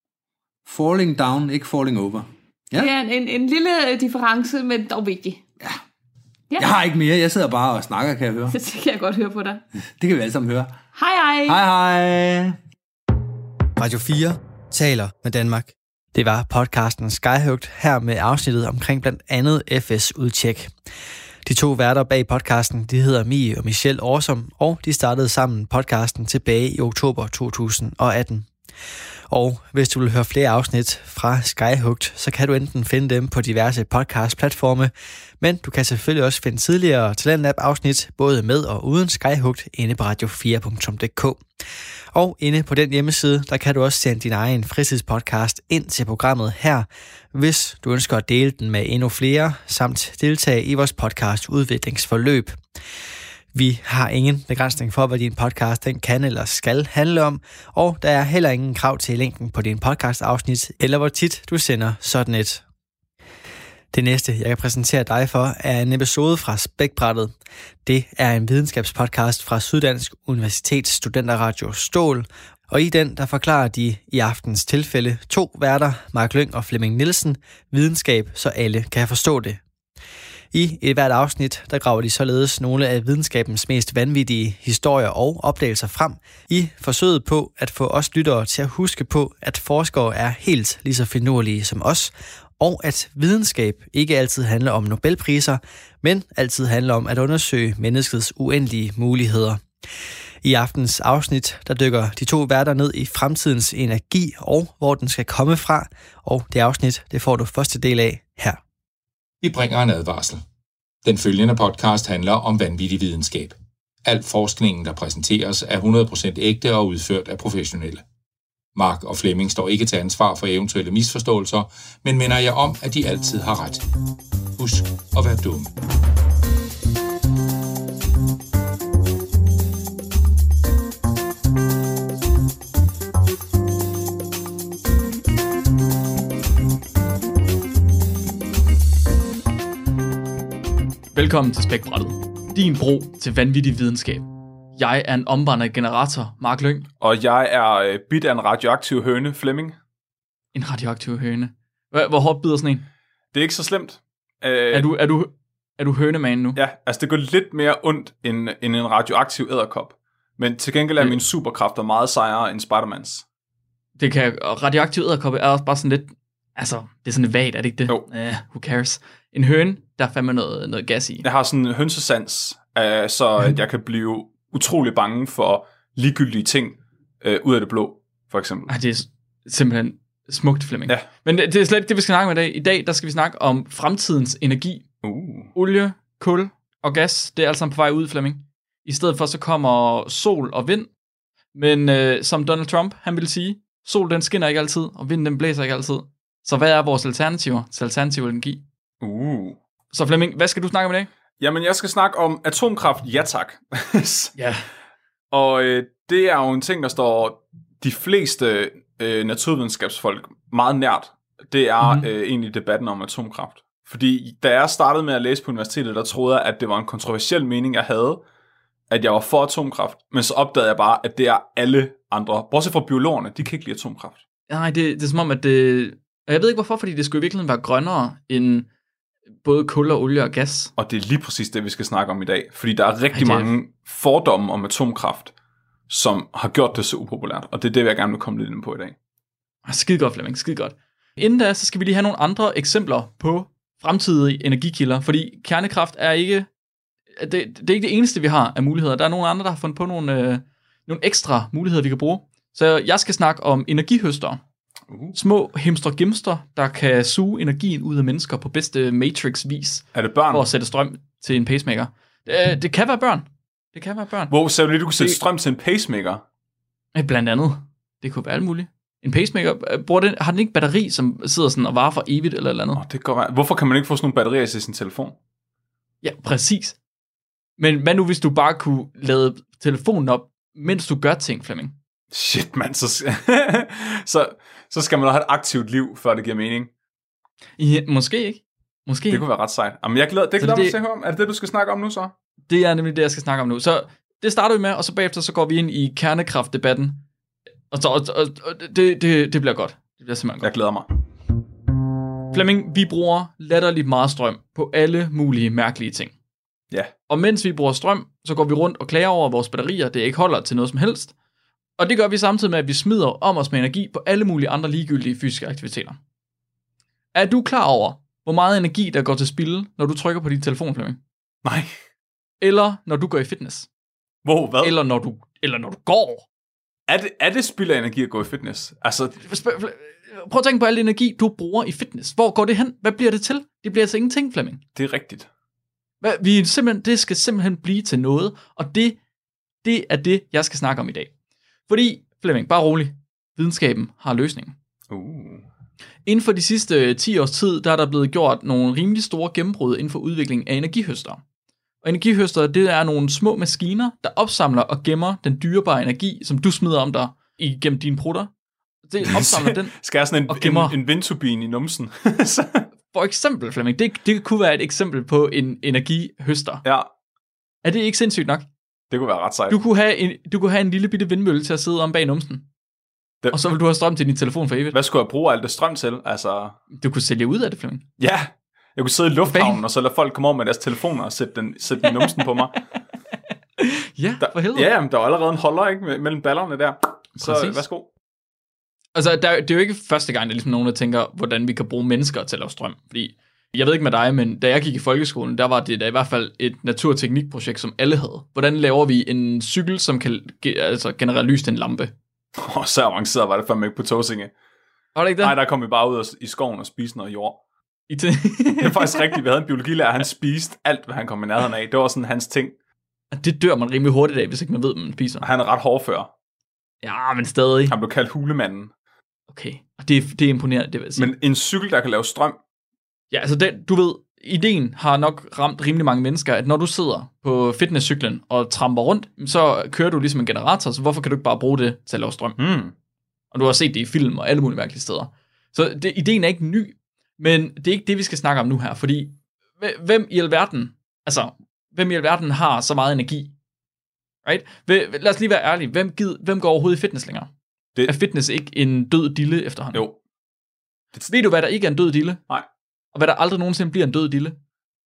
Falling down, ikke falling over. Ja. Det er en, en, en lille øh, difference, men dog vigtig. Jeg har ikke mere. Jeg sidder bare og snakker, kan jeg høre. Det kan jeg godt høre på dig. Det kan vi alle sammen høre. Hej hej. Hej hej. Radio 4 taler med Danmark. Det var podcasten Skyhugt her med afsnittet omkring blandt andet FS Udtjek. De to værter bag podcasten, de hedder Mie og Michelle Årsom, og de startede sammen podcasten tilbage i oktober 2018. Og hvis du vil høre flere afsnit fra Skyhugt, så kan du enten finde dem på diverse podcast-platforme, men du kan selvfølgelig også finde tidligere Talentlab-afsnit, både med og uden Skyhugt, inde på radio4.dk. Og inde på den hjemmeside, der kan du også sende din egen fritidspodcast ind til programmet her, hvis du ønsker at dele den med endnu flere, samt deltage i vores podcast udviklingsforløb. Vi har ingen begrænsning for, hvad din podcast den kan eller skal handle om, og der er heller ingen krav til linken på din podcast-afsnit, eller hvor tit du sender sådan et. Det næste, jeg kan præsentere dig for, er en episode fra Spækbrættet. Det er en videnskabspodcast fra Syddansk Universitets Studenterradio Stål, og i den der forklarer de i aftens tilfælde to værter, Mark Lyng og Flemming Nielsen, videnskab, så alle kan forstå det. I et hvert afsnit, der graver de således nogle af videnskabens mest vanvittige historier og opdagelser frem, i forsøget på at få os lyttere til at huske på, at forskere er helt lige så finurlige som os, og at videnskab ikke altid handler om Nobelpriser, men altid handler om at undersøge menneskets uendelige muligheder. I aftens afsnit, der dykker de to værter ned i fremtidens energi og hvor den skal komme fra, og det afsnit, det får du første del af her. Vi bringer en advarsel. Den følgende podcast handler om vanvittig videnskab. Al forskningen, der præsenteres, er 100% ægte og udført af professionelle. Mark og Flemming står ikke til ansvar for eventuelle misforståelser, men minder jeg om, at de altid har ret. Husk at være dumme. Velkommen til Spækbrættet. Din bro til vanvittig videnskab. Jeg er en omvandret generator, Mark Lyng, Og jeg er øh, bit af en radioaktiv høne, Flemming. en radioaktiv høne. Hva- Hvor hårdt bider sådan en? Det er ikke så slemt. Øh, Er du, er du, er du hønemand nu? Ja, altså det går lidt mere ondt end, end en radioaktiv æderkop. Men til gengæld er Mm. mine superkræfter meget sejere end Spidermans. Det kan, og radioaktiv æderkoppe er også bare sådan lidt... Altså, det er sådan lidt vagt, er det ikke det? Jo. Uh, who cares? En høne, der er fandme noget, noget gas i. Jeg har sådan en hønsesans, øh, så Mhm. at jeg kan blive utrolig bange for ligegyldige ting øh, ud af det blå, for eksempel. Ej, det er s- simpelthen smukt, Flemming. Ja. Men det, det er slet ikke det, vi skal snakke om i dag. I dag, der skal vi snakke om fremtidens energi. Uh. olie, kul og gas, det er alt sammen på vej ud, Flemming. I stedet for så kommer sol og vind. Men øh, som Donald Trump, han ville sige, sol den skinner ikke altid, og vinden den blæser ikke altid. Så hvad er vores alternativer til alternativ energi? Uh. Så Flemming, hvad skal du snakke om i dag? Jamen, jeg skal snakke om atomkraft, ja tak. Ja. Og øh, det er jo en ting, der står de fleste øh, naturvidenskabsfolk meget nært. Det er Mhm. mm-hmm. øh, egentlig debatten om atomkraft. Fordi da jeg startede med at læse på universitetet, der troede jeg, at det var en kontroversiel mening, jeg havde, at jeg var for atomkraft. Men så opdagede jeg bare, at det er alle andre. Bortset fra biologerne, de kan ikke lide atomkraft. Nej, det, det er som om, at det... og Jeg ved ikke hvorfor, fordi det skulle i virkeligheden være grønnere end både kul og olie og gas. Og det er lige præcis det, vi skal snakke om i dag. Fordi der er rigtig Ej, det er- mange fordomme om atomkraft, som har gjort det så upopulært. Og det er det, jeg gerne vil komme lidt ind på i dag. Ah, Skide godt, Flemming, skide godt. Inden da, så skal vi lige have nogle andre eksempler på fremtidige energikilder, fordi kernekraft er ikke det, det er ikke det eneste, vi har af muligheder. Der er nogle andre, der har fundet på nogle, øh, nogle ekstra muligheder, vi kan bruge. Så jeg skal snakke om energihøster. Uh. Små hemster-gemster, der kan suge energien ud af mennesker på bedste Matrix-vis, Er det børn? for at sætte strøm til en pacemaker. Det, det kan være børn. Det kan være børn. Wow, sagde du lige, du kunne sætte Det- strøm til en pacemaker? Øh, Blandt andet. Det kunne være alt muligt. En pacemaker, øh, bruger den, har den ikke batteri, som sidder sådan og varer for evigt eller et eller andet? Oh, det går ret. Hvorfor kan man ikke få sådan nogle batterier til sin telefon? Ja, præcis. Men hvad nu, hvis du bare kunne lade telefonen op, mens du gør ting, Flemming? Shit, mand. Så, så, så skal man have et aktivt liv, før det giver mening. Ja, måske ikke. Måske Det det, kunne være ret sejt. Jamen, jeg glæder, det Så glæder mig det- til at høre om. Er det det, du skal snakke om nu så? det er nemlig det, jeg skal snakke om nu. Så det starter vi med, og så bagefter så går vi ind i kernekraftdebatten. Og, så, og, og, og det, det, det bliver godt. Det bliver simpelthen godt. Jeg glæder mig. Mm. Flemming, vi bruger latterligt meget strøm på alle mulige mærkelige ting. Ja. Og mens vi bruger strøm, så går vi rundt og klager over, at vores batterier det ikke holder til noget som helst. Og det gør vi samtidig med, at vi smider om os med energi på alle mulige andre ligegyldige fysiske aktiviteter. Er du klar over, hvor meget energi, der går til spilde, når du trykker på din telefon, Flemming? Nej. Eller når du går i fitness? Wow, hvad? Eller når du, eller når du går? Er det, er det spild af energi at gå i fitness? Altså, Sp- Fle- Prøv at tænke på al den energi, du bruger i fitness. Hvor går det hen? Hvad bliver det til? Det bliver altså ingenting, Flemming. det er rigtigt. Hvad, vi er simpelthen, det skal simpelthen blive til noget, og det, det er det, jeg skal snakke om i dag. Fordi, Flemming, bare rolig, videnskaben har løsningen. Uh. Inden for de sidste 10 års tid, der er der blevet gjort nogle rimelig store gennembrud inden for udviklingen af energihøster. Og energihøster, det er nogle små maskiner, der opsamler og gemmer den dyrebare energi, som du smider om dig igennem dine prutter. Det opsamler den. Skal jeg sådan en, Og gemmer. en, en vindturbine i numsen? så, For eksempel, Flemming, det, det kunne være et eksempel på en energihøster. ja, Er det ikke sindssygt nok? det kunne være ret sejt. Du kunne, have en, du kunne have en lille bitte vindmølle til at sidde om bag numsen. Det- Og så vil du have strøm til din telefon for evigt. Hvad skulle jeg bruge alt det strøm til? Altså, Du kunne sælge ud af det, Flemming. ja. Jeg kunne sidde i lufthavnen, og så lade folk komme over med deres telefoner og sætte den, sætte den i numsen på mig. Ja, Der, for helvede. ja, jamen, der var allerede en holder ikke, me- mellem ballerne der. Så Præcis. Præcis. værsgo. Altså, der, det er jo ikke første gang, der er ligesom nogen, der tænker, hvordan vi kan bruge mennesker til at lave strøm. Fordi, jeg ved ikke med dig, men da jeg gik i folkeskolen, der var det da i hvert fald et naturteknikprojekt, som alle havde. Hvordan laver vi en cykel, som kan ge, altså, generere lys til en lampe? Oh, så avanceret var det fandme ikke på Tåsinge. Var det ikke det? Nej, der kom vi bare ud og- i skoven og spiste noget jord. I t- Det er faktisk rigtigt. Vi havde en biologilærer, han spiste alt, hvad han kom i nærheden af. Det var sådan hans ting. det dør man rimelig hurtigt af, hvis ikke man ved, hvad man spiser. Og han er ret hårdfør. Ja, men stadig. Han blev kaldt hulemanden. Okay. Og det, det er imponerende, det vil jeg sige. Men en cykel, der kan lave strøm, Ja, altså den, du ved, ideen har nok ramt rimelig mange mennesker, at når du sidder på fitnesscyklen og tramper rundt, så kører du ligesom en generator, så hvorfor kan du ikke bare bruge det til at lave strøm? mm. Og du har set det i film og alle mulige mærkelige steder. Så det, ideen er ikke ny, men det er ikke det, vi skal snakke om nu her, fordi hve- hvem i alverden, altså, hvem i alverden har så meget energi? Right? Hve- Lad os lige være ærlige. Hvem, gid, hvem går overhovedet i fitness længere? Det- Det... Er fitness ikke en død dille efterhånden? jo, Ved du, hvad der ikke er en død dille? Nej. Og hvad der aldrig nogensinde bliver en død dille?